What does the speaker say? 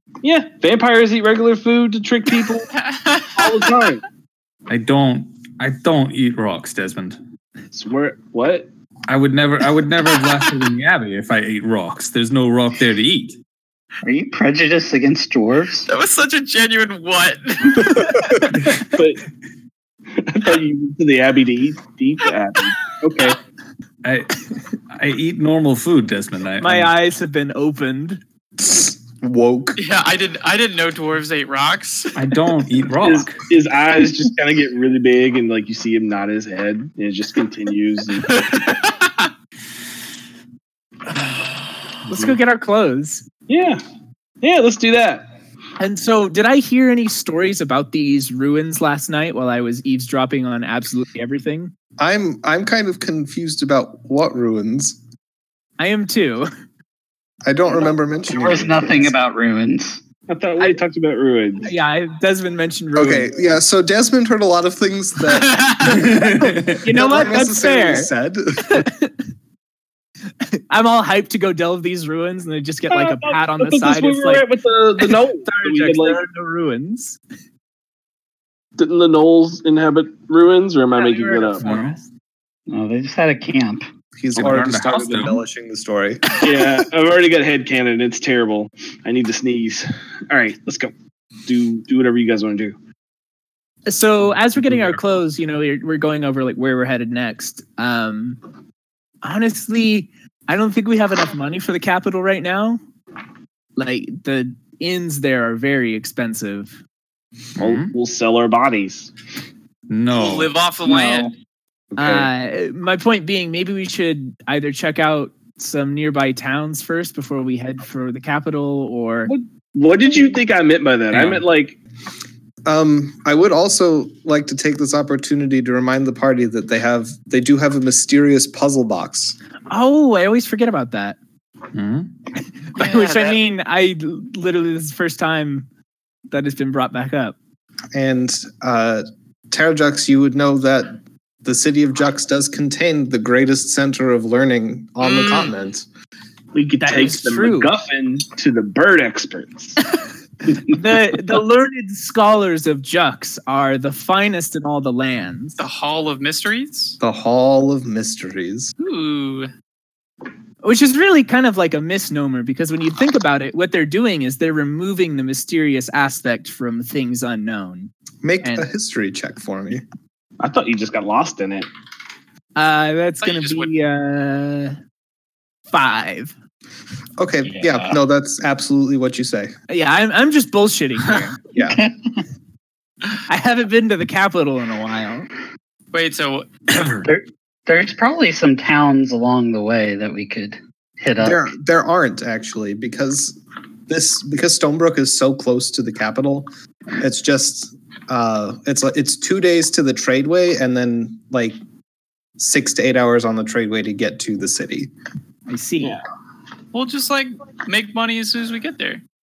Yeah, vampires eat regular food to trick people all the time. I don't. I don't eat rocks, Desmond. Swear what? I would never. I would never have lasted in the abbey if I ate rocks. There's no rock there to eat. Are you prejudiced against dwarves? that was such a genuine what? But I thought you went to the abbey to eat, to eat the abbey. Okay, I. I eat normal food, Desmond. I, My I'm- eyes have been opened. Woke. yeah, I didn't. I didn't know dwarves ate rocks. I don't eat his, rock. his eyes just kind of get really big, and like you see him nod his head, and it just continues. And, Let's go get our clothes. yeah, yeah, let's do that. And so, did I hear any stories about these ruins last night while I was eavesdropping on absolutely everything? I'm I'm kind of confused about what ruins. I am too. I don't remember mentioning. There was any nothing ruins. about ruins. I thought we talked about ruins. Yeah, I, Desmond mentioned ruins. Okay, yeah. So Desmond heard a lot of things that You know that what? weren't That's necessarily fair. Said. I'm all hyped to go delve these ruins, and they just get like a pat on I the thought that's side. Uh, where It's we were like at with the the gnolls. We "Projects, had, like, there are no ruins. didn't the gnolls inhabit ruins, or am I Yeah, making we were it at a up? forest. No, Oh, they just had a camp. He's They burned already the house started down. embellishing the story. yeah, I've already got headcanon. It's terrible. I need to sneeze. All right, let's go. Do do whatever you guys want to do. so as we're getting our clothes you know we're, we're going over like where we're headed next um honestly i don't think we have enough money for the capital right now like the inns there are very expensive We'll, we'll sell our bodies. No. Live off the No. land. uh my point being maybe we should either check out some nearby towns first before we head for the capital or What did you think I meant by that? I Yeah. meant like Um, I would also like to take this opportunity to remind the party that they have they do have a mysterious puzzle box. oh i always forget about that Hmm? Yeah, which i that- mean i literally this is the first time that has been brought back up And uh, Terrajux, you would know that the city of Jux does contain the greatest center of learning on Mm. the continent. we could That take is the true. MacGuffin to the bird experts. the the learned scholars of Jux are the finest in all the lands. The Hall of Mysteries. The Hall of Mysteries. Ooh. Which is really kind of like a misnomer because when you think about it, what they're doing is they're removing the mysterious aspect from things unknown. Make And- a history check for me. I thought you just got lost in it. Uh, that's Thought you gonna just be uh, five. Okay, yeah, Yeah. no, that's absolutely what you say. Yeah, I'm I'm just bullshitting here. Yeah. I haven't been to the capital in a while. Wait. So Ever. There's probably some towns along the way that we could hit up. There there aren't actually because this because Stonebrook is so close to the capital. It's just uh it's like it's 2 days to the tradeway and then like 6 to 8 hours on the tradeway to get to the city. I see. Yeah. we'll just like make money as soon as we get there.